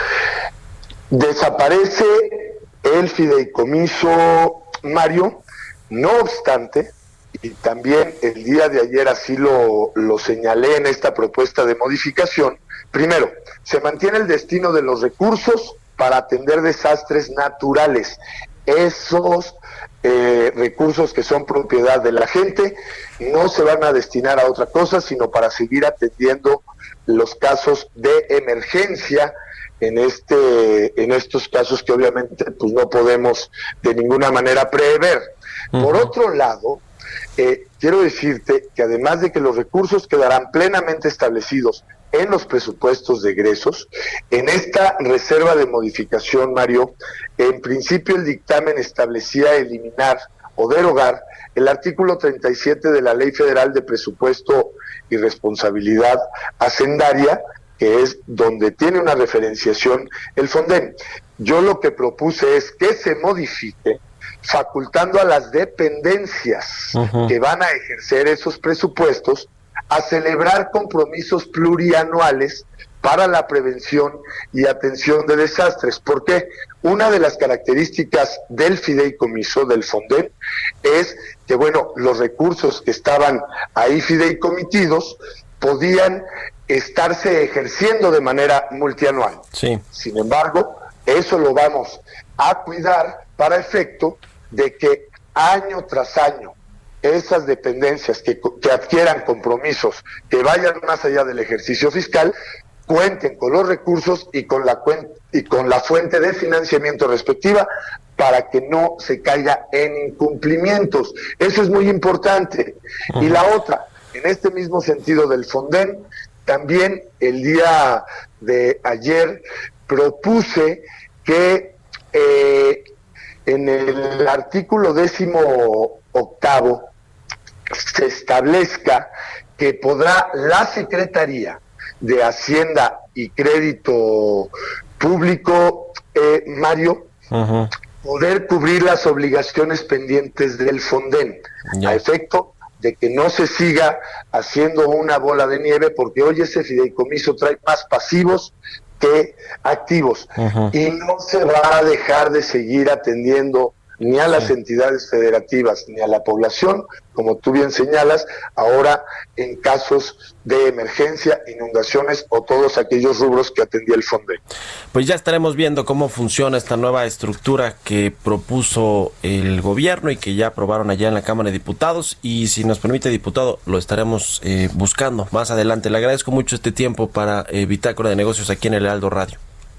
Desaparece el fideicomiso Mario, no obstante, y también el día de ayer así lo, lo señalé en esta propuesta de modificación, primero, se mantiene el destino de los recursos para atender desastres naturales. Esos eh, recursos que son propiedad de la gente no se van a destinar a otra cosa, sino para seguir atendiendo los casos de emergencia en este en estos casos que obviamente pues no podemos de ninguna manera prever. Por otro lado, eh, quiero decirte que además de que los recursos quedarán plenamente establecidos en los presupuestos de egresos, en esta reserva de modificación, Mario, en principio el dictamen establecía eliminar o derogar el artículo 37 de la Ley Federal de Presupuesto y Responsabilidad Hacendaria, que es donde tiene una referenciación el FONDEN. Yo lo que propuse es que se modifique facultando a las dependencias que van a ejercer esos presupuestos a celebrar compromisos plurianuales para la prevención y atención de desastres. Porque una de las características del fideicomiso, del FONDEN, es que, bueno, los recursos que estaban ahí fideicomitidos podían estarse ejerciendo de manera multianual. Sí. Sin embargo, eso lo vamos a cuidar para efecto de que año tras año esas dependencias que, que adquieran compromisos que vayan más allá del ejercicio fiscal cuenten con los recursos y con la y con la fuente de financiamiento respectiva para que no se caiga en incumplimientos. Eso es muy importante. Y la otra, en este mismo sentido del Fonden, también el día de ayer propuse que eh, en el artículo décimo octavo se establezca que podrá la Secretaría de Hacienda y Crédito Público, eh, Mario, poder cubrir las obligaciones pendientes del Fonden, a efecto de que no se siga haciendo una bola de nieve, porque hoy ese fideicomiso trae más pasivos que activos. Y no se va a dejar de seguir atendiendo ni a las entidades federativas ni a la población, como tú bien señalas, ahora en casos de emergencia, inundaciones o todos aquellos rubros que atendía el FONDE. Pues ya estaremos viendo cómo funciona esta nueva estructura que propuso el gobierno y que ya aprobaron allá en la Cámara de Diputados y si nos permite diputado lo estaremos eh, buscando más adelante. Le agradezco mucho este tiempo para eh, Bitácora de Negocios aquí en el Aldo Radio.